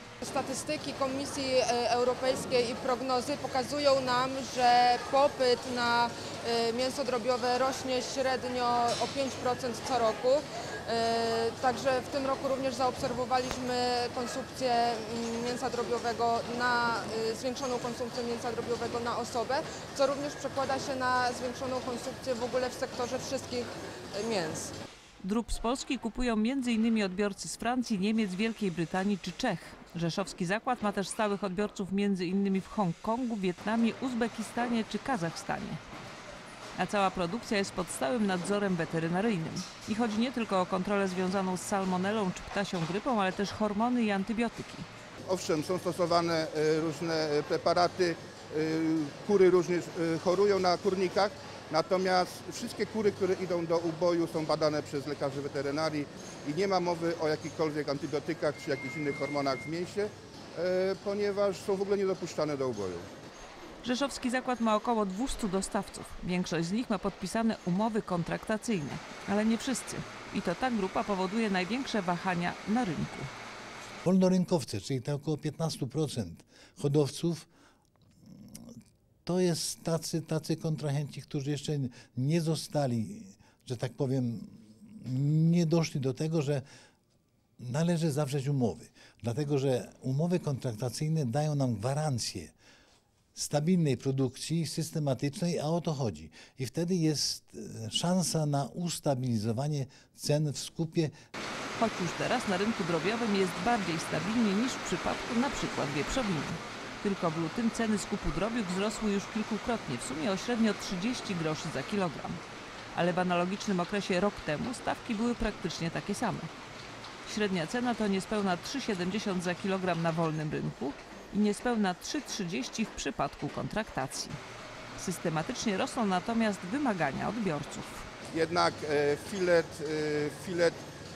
Statystyki Komisji e, Europejskiej i prognozy pokazują nam, że popyt na e, mięso drobiowe rośnie średnio o 5% co roku. E, Także w tym roku również zaobserwowaliśmy konsumpcję mm, mięsa drobiowego na zwiększoną konsumpcję mięsa drobiowego na osobę, co również przekłada się na zwiększoną konsumpcję w ogóle w sektorze wszystkich mięs. Drób z Polski kupują m.in. odbiorcy z Francji, Niemiec, Wielkiej Brytanii czy Czech. Rzeszowski zakład ma też stałych odbiorców m.in. w Hongkongu, Wietnamie, Uzbekistanie czy Kazachstanie. A cała produkcja jest pod stałym nadzorem weterynaryjnym. I chodzi nie tylko o kontrolę związaną z salmonelą czy ptasią grypą, ale też hormony i antybiotyki. Owszem, są stosowane e, różne e, preparaty, kury również e, chorują na kurnikach, natomiast wszystkie kury, które idą do uboju są badane przez lekarzy weterynarii i nie ma mowy o jakichkolwiek antybiotykach czy jakichś innych hormonach w mięsie, e, ponieważ są w ogóle niedopuszczane do uboju. Rzeszowski zakład ma około 200 dostawców. Większość z nich ma podpisane umowy kontraktacyjne, ale nie wszyscy. I to ta grupa powoduje największe wahania na rynku. Wolnorynkowcy, czyli te około 15% hodowców, to jest tacy, tacy kontrahenci, którzy jeszcze nie zostali, że tak powiem, nie doszli do tego, że należy zawrzeć umowy. Dlatego, że umowy kontraktacyjne dają nam gwarancję stabilnej produkcji, systematycznej, a o to chodzi. I wtedy jest e, szansa na ustabilizowanie cen w skupie Choć już teraz na rynku drobiowym jest bardziej stabilnie niż w przypadku na przykład wieprzowiny. Tylko w lutym ceny skupu drobiu wzrosły już kilkukrotnie, w sumie o średnio 30 groszy za kilogram. Ale w analogicznym okresie rok temu stawki były praktycznie takie same. Średnia cena to niespełna 3,70 za kilogram na wolnym rynku i niespełna 3,30 w przypadku kontraktacji. Systematycznie rosną natomiast wymagania odbiorców. Jednak e, filet, e, filet